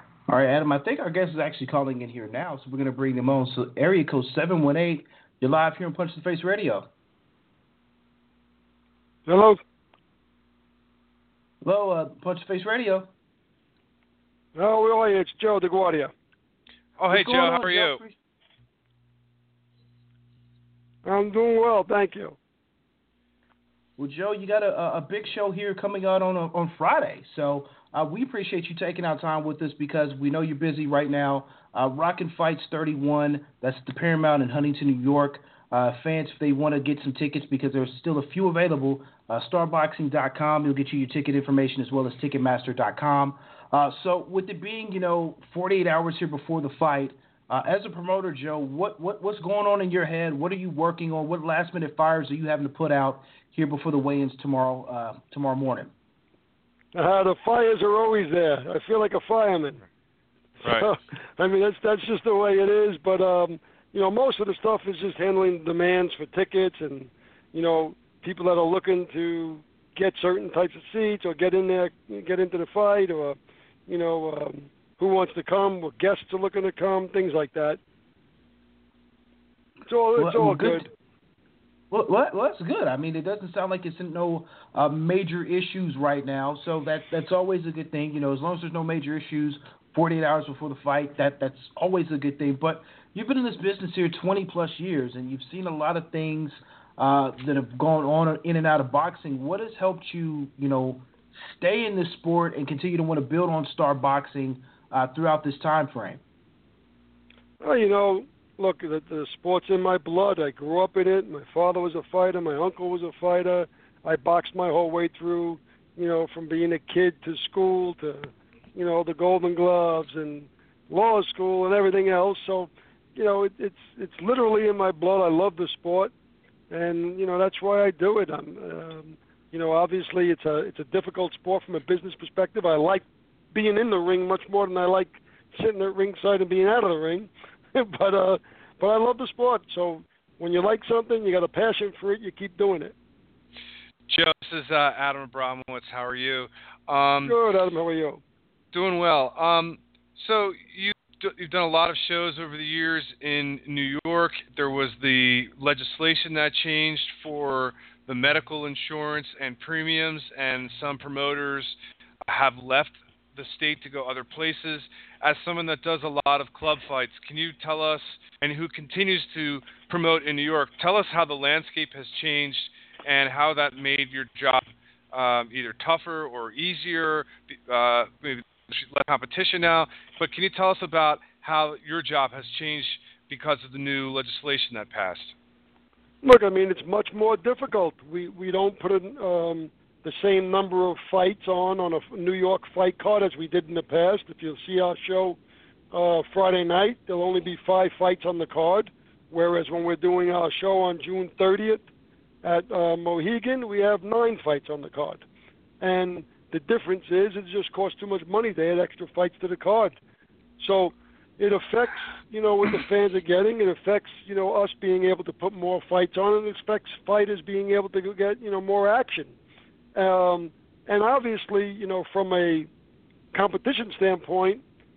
All right, Adam. I think our guest is actually calling in here now, so we're going to bring them on. So, area code seven one eight. You're live here on Punch the Face Radio. Hello. Hello, uh, Punch the Face Radio. Oh, really? It's Joe DeGuardia. Oh, hey, Joe. How are you? I'm doing well, thank you. Well, Joe, you got a, a big show here coming out on on Friday, so uh, we appreciate you taking our time with us because we know you're busy right now. Uh, Rockin' Fights 31, that's the Paramount in Huntington, New York. Uh, fans, if they want to get some tickets because there's still a few available, uh, starboxing.com. You'll get you your ticket information as well as ticketmaster.com. Uh, so, with it being, you know, 48 hours here before the fight, uh, as a promoter, Joe, what, what what's going on in your head? What are you working on? What last minute fires are you having to put out here before the weigh-ins tomorrow uh, tomorrow morning? Uh, the fires are always there. I feel like a fireman. Right. I mean, that's that's just the way it is. But um, you know, most of the stuff is just handling demands for tickets and, you know, people that are looking to get certain types of seats or get in there, get into the fight, or, you know, um, who wants to come, what guests are looking to come, things like that. It's all it's well, all good. good. Well, well, that's good. I mean, it doesn't sound like it's no uh, major issues right now, so that that's always a good thing. You know, as long as there's no major issues, 48 hours before the fight, that that's always a good thing. But you've been in this business here 20 plus years, and you've seen a lot of things uh, that have gone on in and out of boxing. What has helped you, you know, stay in this sport and continue to want to build on star boxing uh, throughout this time frame? Well, you know, look, the, the sport's in my blood. I grew up in it. My father was a fighter. My uncle was a fighter. I boxed my whole way through, you know, from being a kid to school to, you know, the Golden Gloves and law school and everything else. So you know, it, it's it's literally in my blood. I love the sport, and you know that's why I do it. I'm, um, you know, obviously it's a it's a difficult sport from a business perspective. I like being in the ring much more than I like sitting at ringside and being out of the ring. but uh, but I love the sport. So when you like something, you got a passion for it, you keep doing it. Joe, this is uh, Adam Abramowitz. How are you? Um, Good, Adam. How are you? Doing well. Um, so you you've done a lot of shows over the years in New York. There was the legislation that changed for the medical insurance and premiums, and some promoters have left the state to go other places. As someone that does a lot of club fights, can you tell us, and who continues to promote in New York, tell us how the landscape has changed and how that made your job um, either tougher or easier, uh, maybe less competition now. But can you tell us about how your job has changed because of the new legislation that passed? Look, I mean, it's much more difficult. We we don't put in, um, the same number of fights on on a New York fight card as we did in the past. If you see our show uh, Friday night, there'll only be five fights on the card. Whereas when we're doing our show on June 30th at uh, Mohegan, we have nine fights on the card. And The difference is it just costs too much money to add extra fights to the card. So it affects, you know, what the fans are getting. It affects, you know, us being able to put more fights on. And it affects fighters being able to get, you know, more action. Um, and obviously, you know, from a competition standpoint,